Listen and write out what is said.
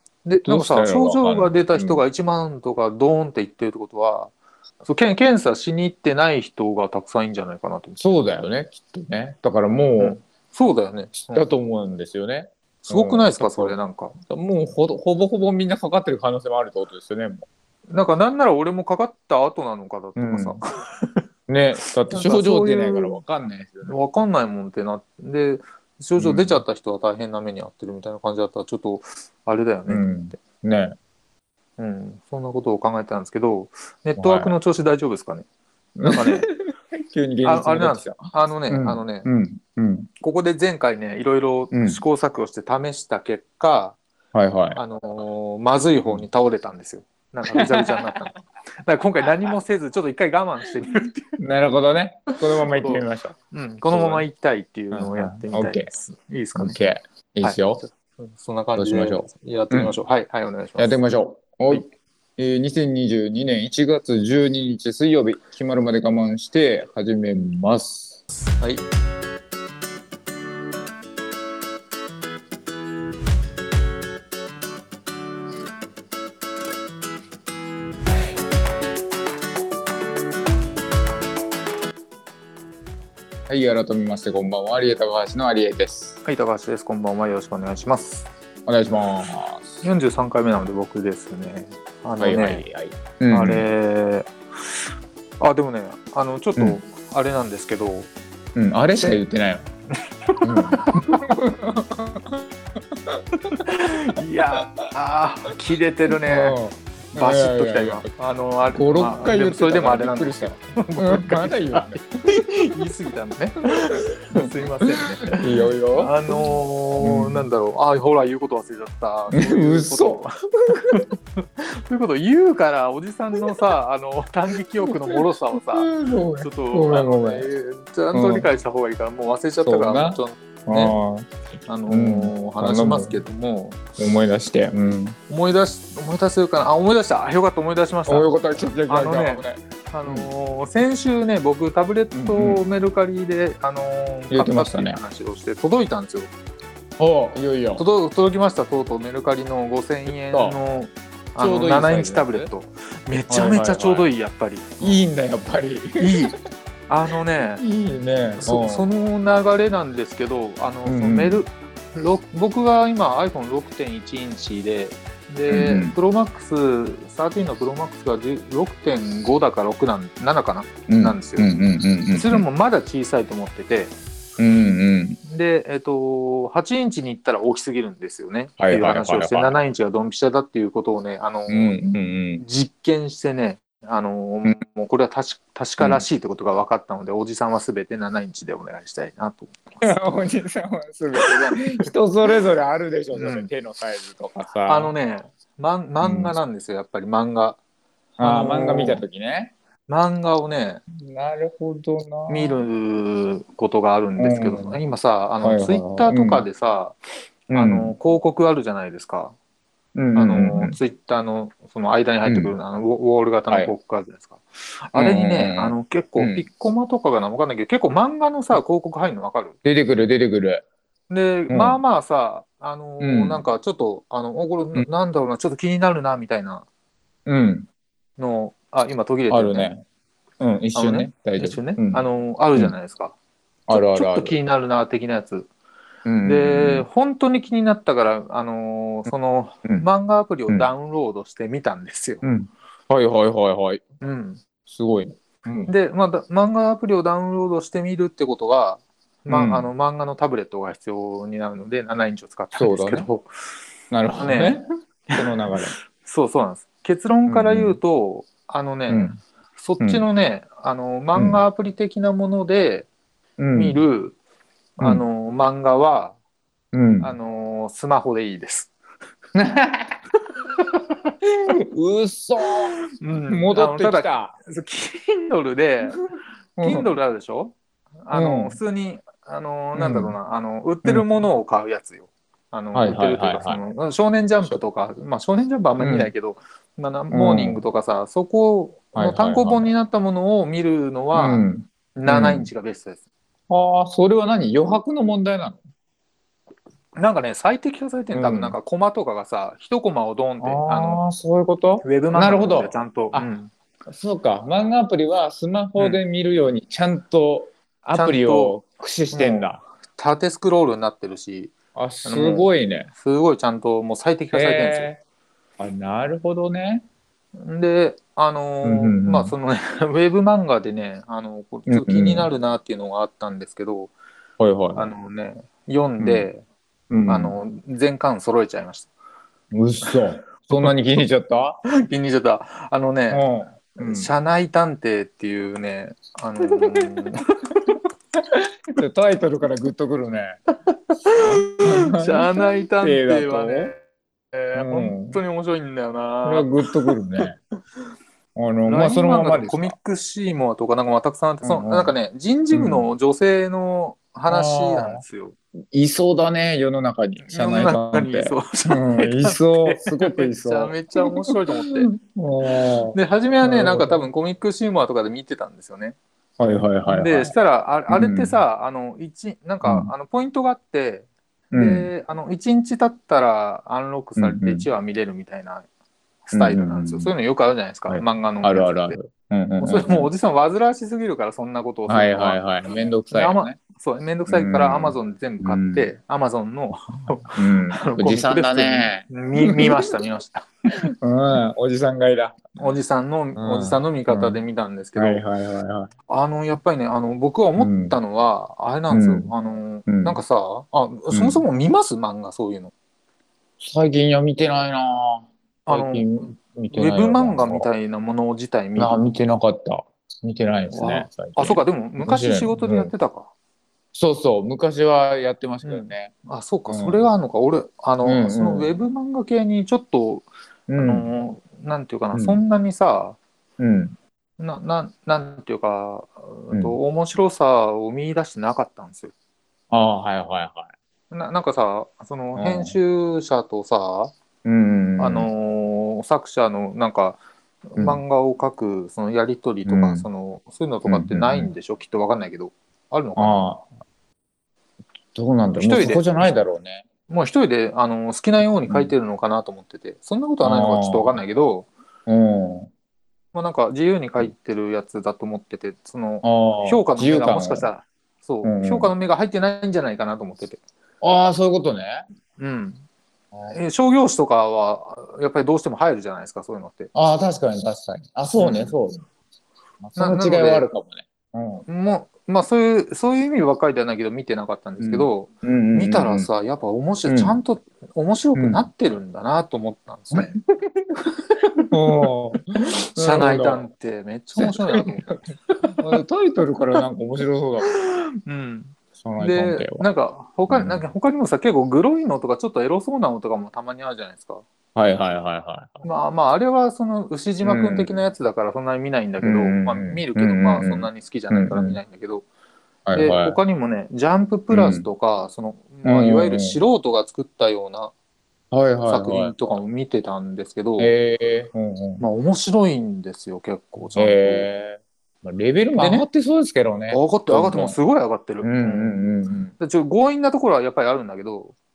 で、なんかどさ、うしたら症わかんない状が出た人が1万とかドーンって言ってるってことは、そうけん検査しに行ってない人がたくさんいるんじゃないかなと思って。そうだよね、きっとね。だからもそうだよね。う、だと思うんですよね。すごくないですうか、んそれなんか。もうほど、ほぼほぼみんなかかってる可能性もあるってことですよね。もうなんかなんなら俺もかかった後なのかだとかさ、ね、だって症状出ないからわかんないですよね。わかんないもんってなって、で、症状出ちゃった人は大変な目に遭ってるみたいな感じだったら、ちょっと、あれだよね。うんね、うん、そんなことを考えてたんですけど、ネットワークの調子大丈夫ですかね、はいなんかね、急に現実ああれにななんってできすたよ。あのね、うんあのね、うん、うん、ここで前回ねいろいろうん試行錯誤して試した結果、はいはい。あのーまずい方に倒れたんですよなんかぐちゃぐちゃになった のだから今回何もせずちょっと一回我慢してみるっていう、なるほどね。このまま行ってみましょう。うん、このまま行きたいっていうのをやってみたいです、いいですかオねッケー。いいですよ。うんそんな感じどうでしましょやってみましょう、はいはいお願いしますやってみましょう。ははいい。えー、2022年1月12日水曜日、決まるまで我慢して始めます。はいはい、改めまして、こんばんは。有江高橋の有江です。はい高橋ですこんばんはよろしくお願いしますお願いします。 43回目なので僕ですねあのね、はいはいはい。うんあ。れあでもねあのちょっとうんあれなんですけど、うん、あれしか言ってないよ。いやあー切れてるうねんバシッときたいやいやいや今あのあれ五まあ六回言ってたからでもそれでもあれなんびでっくりしすたよよ。 5 6まだ言わ言い過ぎた のねすいませんねない。いよいよ。あのーうんなんだろうあーほら言うこと忘れちゃったそういうこと嘘そう いうこと言うからおじさんのさあの短期記憶の脆さをさごめんちょっごとめあんごのめねん。ちゃんと理解した方がいいからもう忘れちゃったかそうらなちょっとああうのーん話しますけどもー思い出して。うん。思い出し思い出せるかなあ思い出したあよかった思い出しましそうたいうことは聞いてくだあのね危ないあのー先週ね僕タブレットをメルカリで、あのー入れてましたね買ったっていう話をして届いたんですよおういよいよ。届届きましたとうとうメルカリの5000円のあちょうのどいいサイズのやつね7インチタブレットめちゃめちゃちょうどいいやっぱりいいんだやっぱり。いいあのねいいね。 うそんその流れなんですけどあの、うんうんそのメルろ僕が今 iPhone6.1 インチでで、うんうんプロマックス13のプロマックスが10 6.5だか6なん7かなうなんですようんうんうんうん。それもまだ小さいと思ってて、うんうん。で、えっと、8インチに行ったら大きすぎるんですよね。はいはいはいはいっていう話をして、7インチがドンピシャだっていうことをね、あの、うんうんうん。実験してね、あの、んもうこれは確確からしいってことが分かったので、おじさんはすべて7インチでお願いしたいなと。おじさんはすべてね人それぞれあるでしょ、それうん手のサイズとかさ。あのね、ま、漫画なんですよ、やっぱり漫画。あーあのー漫画見たときね。漫画をね、なるほどな。見。ることがあるんですけど、う今さ、あの、はいはいはいツイッターとかでさ、うん、あの、広告あるじゃないですか。うん、あうんうのん、ツイッターの、その間に入ってくる、あの、ウォウォール型の広告あるじゃないですか。あれにうんうんねう、んあの、結構、うんピッコマとかがな、わかんないけど、結構漫画のさ、広告入るのわかる出てくる出てくる。で、んまあまあさ、あのーうんなんかちょっと、あの、おこれんなんだろうな、ちょっと気になるな、みたいなうん。の、あ、今途切れてあるね。うん、一瞬ね。大丈夫。一瞬ね、うんあのーあるじゃないですか。あるあちるょあっと気る。になるな、的なやつ。うんで、、本当に気になったから、あのーその、うん漫画アプリをダウンロードしてみたんですよ。うん。はいはいはいはい。うん。すごいね。うんで、まあ、だ漫画アプリをダウンロードしてみるってことは、まうんあの漫画のタブレットが必要になるので7インチを使ったんですけどそう,、なるほどね。この流れ。 そうなんです結論から言うと、あのね、うんそっちのね、あの漫画アプリ的なものでうん見。る、うんあの漫画は、うん。あのスマホでいいです。うそうん戻ってあのきだ た。 Kindle で Kindle あるでしょ。あの、うん普通にあのうんなんだろうな、あの売ってるものを買うやつよ。あのはい売ってるというかはいはいその少年ジャンプとか、まあ少年ジャンプはあんまり見ないけど、まあなモーニングとかさ、そこはいはいはのい単行本になったものを見るのうはん7インチがベストです。ああ、それは何余白の問題なのなんかね、最適化されてる多うん分なんかコマとかがさ、一コマをドーンって、あの、ああー、そういうことウェブマなガるジほンどでちゃんと、あうんそうか。漫画アプリはスマホで見るようにちゃんとアプリを駆使してんだ。縦スクロールになってるし、あ、すごいね。すごいちゃんともう最適化されてるんですよ。へーあ、なるほどね。で、あのーうんうんうんまあそのね、 ウェブ漫画でね、あの、こうちょっと気になるなっていうのがあったんですけど、はいはい。あのね、読んで、うんあ、の、全巻揃えちゃいましうっそ。そんなに気に入っちゃったた。気に入っちゃった。あのね、うん。ち社内探偵っていうね、あのー ょタイトルからグッとくる ね。社内探偵はね、えうーん本当に面白いんだよこれはな。グッとくる ね。あの、ままあ、あ、そそののままですコかミックシーモアとかなんかまあたくさんあって、そうんうのんなんかね人事部の女性の話なんですよ。いそうだね、世の中に。社内探世の中に偵。そううんいそう、すごくめいちそう ゃ。めちゃ面白いと思って。おーで初めはなねるなほんどか多分コミックシーモアとかで見てたんですよね。はいはいはいはい。でしたらああれってさ、あの一なんか、うんあのポイントがあって、うんであの1日経ったらアンロックされうんうてん1話見れるみたいなスタイルなんですよ。うんうんうんそういうのよくあるじゃないですか、はい漫画のやつって。あるあるある。うんうんうんそれもうおじさん煩わしすぎるからそんなことをするのはいはいはい。めんどくさいよね。そうめんどくさいからうアんマゾン全部買ってアマゾンのうんあのおじさんだね。コミックで普通に見見ました見ましたうん、おじさんがいだ。おじさんの、んおじさんの見方で見たんですけど、はいはいはいはい。あのやっぱりねあの僕は思ったのは、あれなんですよ、うんあの、うんなんかさあそもそも見ます漫画そういうの。最近いや見てないなあぁの最ウ近見てないェブ漫画みいたいなもの自体見るなあ見てなかった見てないですね最近あそうかでも昔仕事でやってたか、そうそう昔はやってましたけどねあそうか、うんそれはあるのか俺あの、うんうんそのウェブ漫画系にちょっと、うあんのなんていうかな、うんそんなにさうんなななんていうか、うんと面白さを見出してなかったんですよ。ああはいはいはななんかさそうのん編集者とさ、いうんあのー作者のなんかうん漫画を描くそのやり取りとうか、んそのそういうのとかってないんでしょ、きっとわかんないけどあるのかなああどうなんだろう一人もうそでこじゃないだろうねもう一人で、あのー好きなように描いてるのかなと思ってて、そんなことはないのかちょっとわかんないけど、うんまあ、なんか自由に描いてるやつだと思っててそのああ評価の目がもしかしたららそう、うん評価の目が入ってないんじゃないかなと思ってて。ああそういうことねうんえー商業種とかはやっぱりどうしても入るじゃないですかそういうのって。ああ確かに確かにあそううねんそうなその違いはあるかもねもまあそういう、そういう意味ばっかりではないけど見てなかったんですけど、うんうんうん見たら、さ、やっぱ面白い、うんちゃんと面白くなってるんだなと思ったんですね。おー社内探偵、めっちゃ面白いなと思った。あタイトルからなんか面白そうだもん。うん。社内探で偵、は。なんか他うに、んなんか他にもさ、結構グロいのとか、ちょっとエロそうなのとかもたまにあるじゃないですか。はいはいはいはまあまあ、あれはその牛島くん的なやつだからそんなに見ないんだけど、うんまあ見るけうど、んまあそんなに好きじゃないから見ないんだけど、い。はいで、はい。他にもね、ジャンププラスとか、その、まうあ、んいわゆる素人が作ったようなはいはい作は品い。とかも見てたんですけど、えーうんうんまあ面白いんですよ、結構。ちゃんと。えーまあレベルも上がってそうですけどね。上がってる、上がってるもうすごい上がってる。うんうんうんでちょっと強引なところはやっぱりあるんだけど、